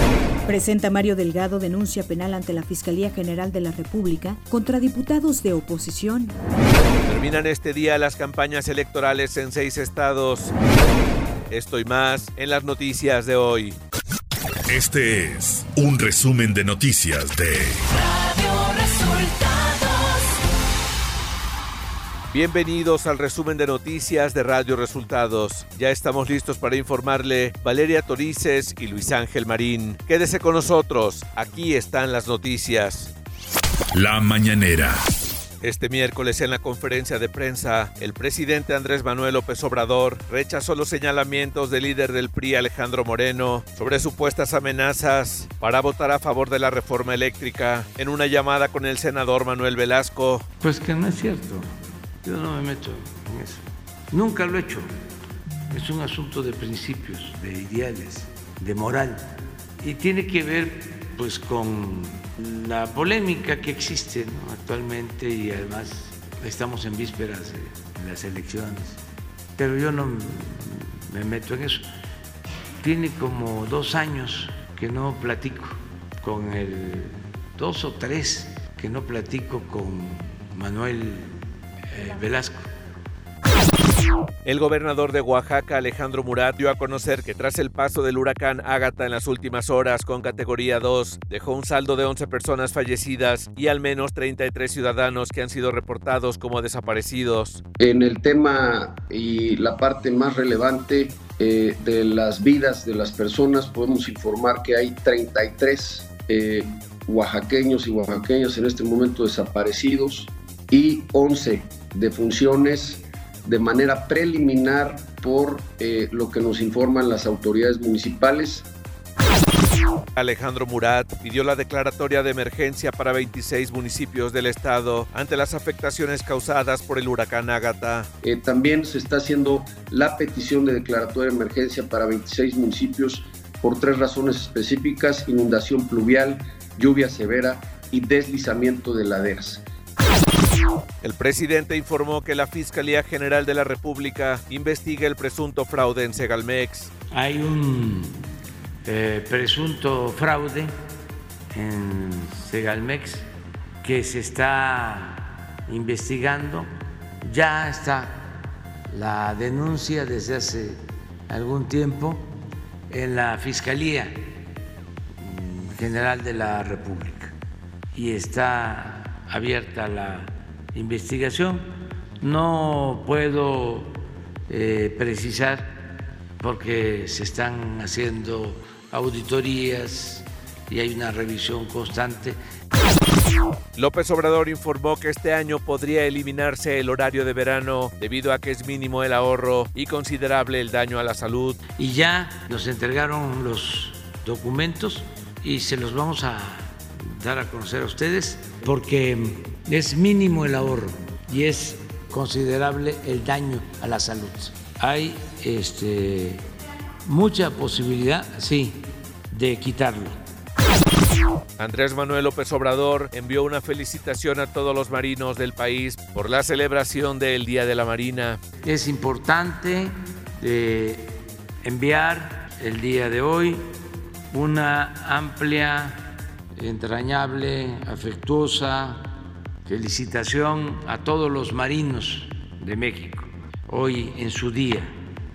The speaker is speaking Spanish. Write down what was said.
Presenta Mario Delgado denuncia penal ante la Fiscalía General de la República contra diputados de oposición. Terminan este día las campañas electorales en seis estados. Esto y más en las noticias de hoy. Este es un resumen de noticias de Radio Resultados. Bienvenidos al resumen de noticias de Radio Resultados. Ya estamos listos para informarle Valeria Torices y Luis Ángel Marín. Quédese con nosotros, aquí están las noticias. La mañanera. Este miércoles en la conferencia de prensa, el presidente Andrés Manuel López Obrador rechazó los señalamientos del líder del PRI Alejandro Moreno sobre supuestas amenazas para votar a favor de la reforma eléctrica en una llamada con el senador Manuel Velasco. Pues que no es cierto, yo no me meto en eso. Nunca lo he hecho. Es un asunto de principios, de ideales, de moral. Y tiene que ver pues con la polémica que existe actualmente y además estamos en vísperas de las elecciones. Pero yo no me meto en eso. Tiene como dos años que no platico con el, dos o tres que no platico con Manuel eh, Velasco el gobernador de Oaxaca, Alejandro Murat, dio a conocer que tras el paso del huracán Ágata en las últimas horas con categoría 2, dejó un saldo de 11 personas fallecidas y al menos 33 ciudadanos que han sido reportados como desaparecidos. En el tema y la parte más relevante eh, de las vidas de las personas, podemos informar que hay 33 eh, oaxaqueños y oaxaqueñas en este momento desaparecidos y 11 defunciones de manera preliminar por eh, lo que nos informan las autoridades municipales. Alejandro Murat pidió la declaratoria de emergencia para 26 municipios del estado ante las afectaciones causadas por el huracán Ágata. Eh, también se está haciendo la petición de declaratoria de emergencia para 26 municipios por tres razones específicas, inundación pluvial, lluvia severa y deslizamiento de laderas. El presidente informó que la Fiscalía General de la República investiga el presunto fraude en Segalmex. Hay un eh, presunto fraude en Segalmex que se está investigando. Ya está la denuncia desde hace algún tiempo en la Fiscalía General de la República y está abierta la investigación. No puedo eh, precisar porque se están haciendo auditorías y hay una revisión constante. López Obrador informó que este año podría eliminarse el horario de verano debido a que es mínimo el ahorro y considerable el daño a la salud. Y ya nos entregaron los documentos y se los vamos a dar a conocer a ustedes porque es mínimo el ahorro y es considerable el daño a la salud. Hay este, mucha posibilidad, sí, de quitarlo. Andrés Manuel López Obrador envió una felicitación a todos los marinos del país por la celebración del Día de la Marina. Es importante eh, enviar el día de hoy una amplia, entrañable, afectuosa felicitación a todos los marinos de México, hoy en su día,